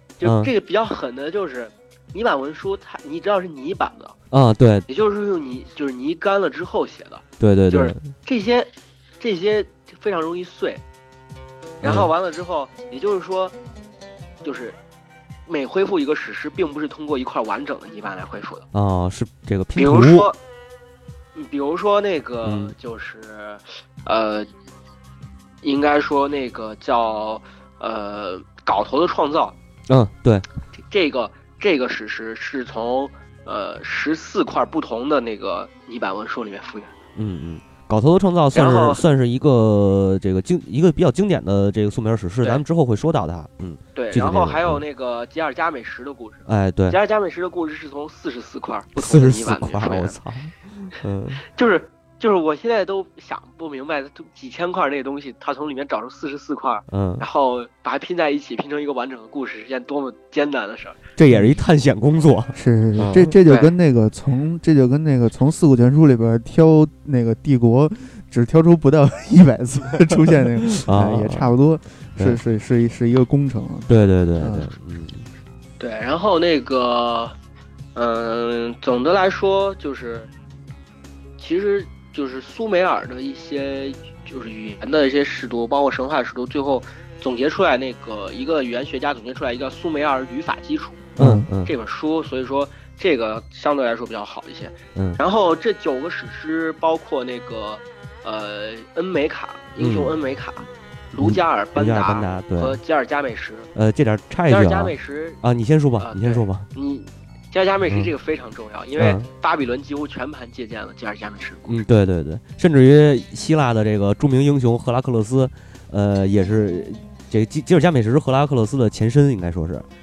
就嗯这个比较狠的就是泥板文书，它你知道是泥板的，啊，对也就是用泥就是泥干了之后写的，对对就对是，这些这些非常容易碎，嗯然后完了之后，也就是说，就是每恢复一个史诗，并不是通过一块完整的泥板来恢复的。啊，是这个比拼如图，说，嗯比如说那个嗯就是，呃，应该说那个叫呃镐头的创造，嗯，对，这这个这个史诗是从呃十四块不同的那个泥板文书里面复原。嗯嗯。搞头的创造算然后是算是一个这个经一个比较经典的这个素描史诗，对咱们之后会说到它。嗯，对，这个然后这个还有嗯那个吉尔加美什的故事。哎，对《加尔加美什》的故事是从四十四块不四同的十泥四板里面出块，来我的，操！嗯，就是就是我现在都想不明白，都几千块那个东西，他从里面找出四十四块，嗯，然后把它拼在一起，拼成一个完整的故事，是件多么艰难的事儿。这也是一探险工作。是是是嗯，这这就对跟那个从这就跟那个从四库全书里边挑那个帝国，只挑出不到一百 次出现那个，啊哎也差不多，是对是是一是一个工程。对对对嗯对，嗯对，然后那个，嗯、总的来说就是，其实就是苏美尔的一些就是语言的一些试读，包括神话试读，最后总结出来那个一个语言学家总结出来一个苏美尔语法基础。嗯嗯这本书，所以说这个相对来说比较好一些。嗯然后这九个史诗包括那个呃恩美卡英雄嗯恩美卡，卢加尔班卢加尔班达达对和吉尔加美什。呃，这点儿插一吉尔句加啊美什，啊，你先说吧啊，你先对说吧，你吉尔加美什嗯这个非常重要，因为嗯巴比伦几乎全盘借鉴了吉尔加美什。嗯，对对对，甚至于希腊的这个著名英雄赫拉克勒斯，呃，也是这个吉吉尔加美什是赫拉克勒斯的前身，应该说是，